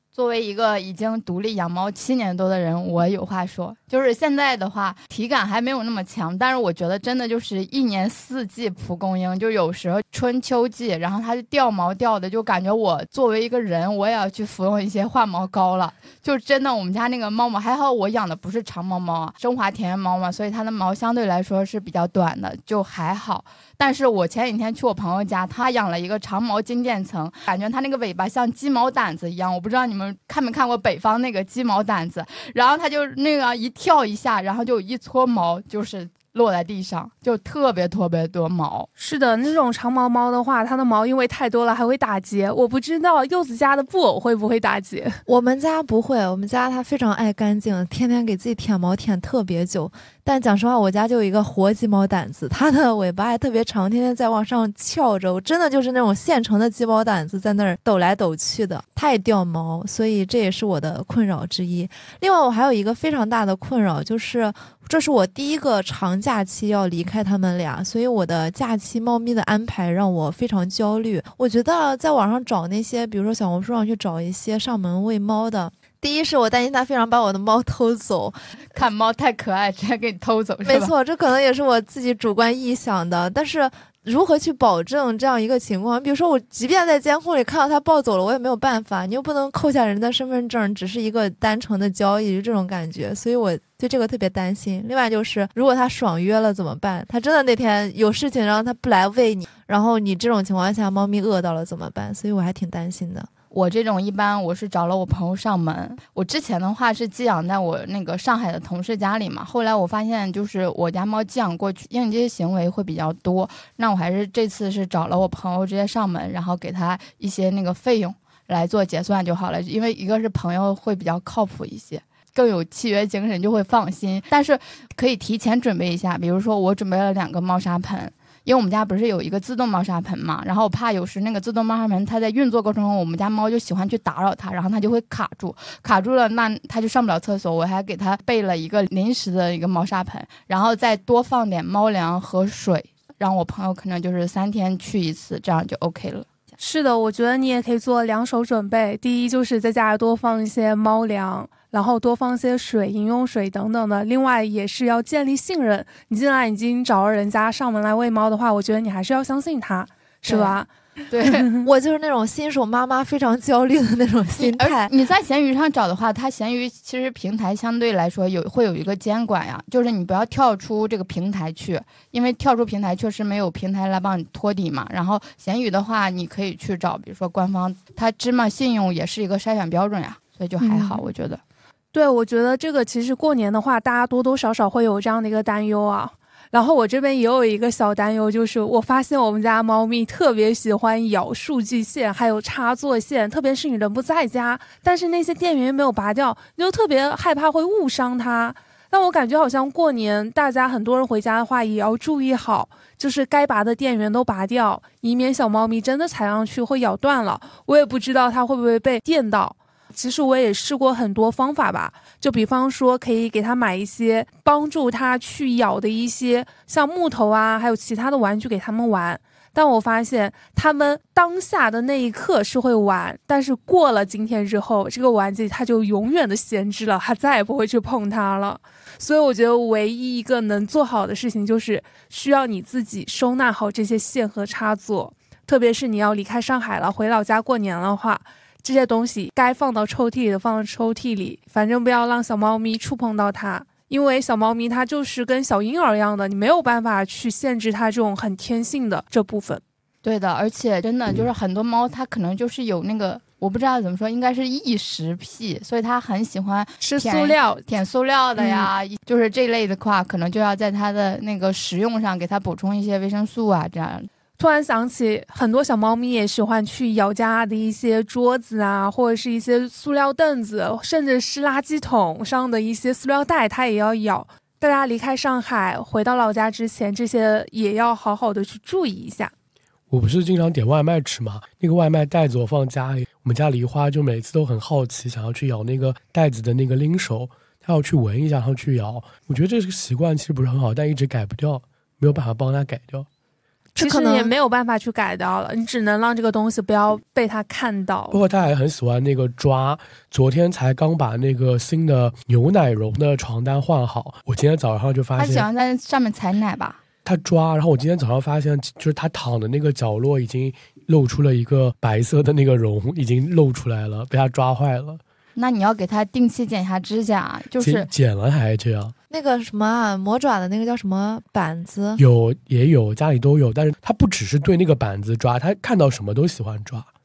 作为一个已经独立养猫七年多的人，我有话说。就是现在的话，体感还没有那么强，但是我觉得真的就是一年四季蒲公英，就有时候春秋季，然后它就掉毛掉的，就感觉我作为一个人，我也要去服用一些化毛膏了。就真的，我们家那个猫毛还好，我养的不是长毛猫啊，中华田园猫嘛，所以它的毛相对来说是比较短的，就还好。但是我前几天去我朋友家，他养了一个长毛金渐层，感觉它那个尾巴像鸡毛掸子一样。我不知道你们看没看过北方那个鸡毛掸子，然后它就那个一跳一下，然后就一撮毛就是落在地上，就特别特别多毛。是的，那种长毛猫的话，它的毛因为太多了还会打结。我不知道柚子家的布偶会不会打结。我们家不会，我们家它非常爱干净，天天给自己舔毛舔特别久。但讲实话，我家就有一个活鸡毛掸子，它的尾巴还特别长，天天在往上翘着。我真的就是那种现成的鸡毛掸子，在那儿抖来抖去的，太掉毛，所以这也是我的困扰之一。另外，我还有一个非常大的困扰，就是这是我第一个长假期要离开他们俩，所以我的假期猫咪的安排让我非常焦虑。我觉得在网上找那些，比如说小红书上去找一些上门喂猫的。第一是我担心它非常把我的猫偷走，看猫太可爱，直接给你偷走，没错，这可能也是我自己主观臆想的。但是如何去保证这样一个情况？比如说我即便在监控里看到它抱走了，我也没有办法，你又不能扣下人的身份证，只是一个单纯的交易，就这种感觉。所以我对这个特别担心。另外就是，如果它爽约了怎么办？它真的那天有事情，然后它不来喂你，然后你这种情况下，猫咪饿到了怎么办？所以我还挺担心的。我这种一般我是找了我朋友上门。我之前的话是寄养在我那个上海的同事家里嘛，后来我发现就是我家猫寄养过去应激行为会比较多，那我还是这次是找了我朋友直接上门，然后给他一些那个费用来做结算就好了。因为一个是朋友会比较靠谱一些，更有契约精神，就会放心。但是可以提前准备一下，比如说我准备了两个猫砂盆。因为我们家不是有一个自动猫砂盆嘛，然后我怕有时那个自动猫砂盆它在运作过程中，我们家猫就喜欢去打扰它，然后它就会卡住，卡住了那它就上不了厕所。我还给它备了一个临时的一个猫砂盆，然后再多放点猫粮和水，让我朋友可能就是三天去一次，这样就 OK 了。是的，我觉得你也可以做两手准备。第一，就是在家里多放一些猫粮，然后多放一些水、饮用水等等的。另外，也是要建立信任。你既然已经找了人家上门来喂猫的话，我觉得你还是要相信他，是吧？对，我就是那种新手妈妈非常焦虑的那种心态。你在闲鱼上找的话，它闲鱼其实平台相对来说有会有一个监管呀，就是你不要跳出这个平台去，因为跳出平台确实没有平台来帮你托底嘛。然后闲鱼的话，你可以去找，比如说官方，它芝麻信用也是一个筛选标准呀，所以就还好，我觉得。对，我觉得这个其实过年的话，大家多多少少会有这样的一个担忧啊。然后我这边也有一个小担忧，就是我发现我们家猫咪特别喜欢咬数据线，还有插座线，特别是你人不在家，但是那些电源没有拔掉，你就特别害怕会误伤它。但我感觉好像过年大家很多人回家的话，也要注意好，就是该拔的电源都拔掉，以免小猫咪真的踩上去会咬断了。我也不知道它会不会被电到。其实我也试过很多方法吧，就比方说可以给他买一些帮助他去咬的一些像木头啊，还有其他的玩具给他们玩。但我发现他们当下的那一刻是会玩，但是过了今天之后，这个玩具它就永远的闲置了，他再也不会去碰它了。所以我觉得唯一一个能做好的事情就是需要你自己收纳好这些线和插座，特别是你要离开上海了，回老家过年的话。这些东西该放到抽屉里的放到抽屉里，反正不要让小猫咪触碰到它，因为小猫咪它就是跟小婴儿一样的，你没有办法去限制它这种很天性的这部分。对的，而且真的就是很多猫它可能就是有那个，我不知道怎么说，应该是异食癖，所以它很喜欢吃塑料、舔塑料的呀，就是这类的话，可能就要在它的那个食用上给它补充一些维生素啊，这样。突然想起，很多小猫咪也喜欢去咬家的一些桌子啊，或者是一些塑料凳子，甚至是垃圾桶上的一些塑料袋，它也要咬。大家离开上海回到老家之前，这些也要好好的去注意一下。我不是经常点外卖吃吗？那个外卖袋子我放家里，我们家梨花就每次都很好奇，想要去咬那个袋子的那个拎手，它要去闻一下，然后去咬。我觉得这是个习惯其实不是很好，但一直改不掉，没有办法帮它改掉。其实也没有办法去改掉了，你只能让这个东西不要被他看到。不过他还很喜欢那个抓，昨天才刚把那个新的牛奶绒的床单换好，我今天早上就发现他喜欢在上面踩奶吧。他抓，然后我今天早上发现，就是他躺的那个角落已经露出了一个白色的那个绒，已经露出来了，被他抓坏了。那你要给它定期剪一下指甲，就是剪了还这样。那个什么啊，魔爪的那个叫什么板子？有也有，家里都有，但是它不只是对那个板子抓，它看到什么都喜欢抓。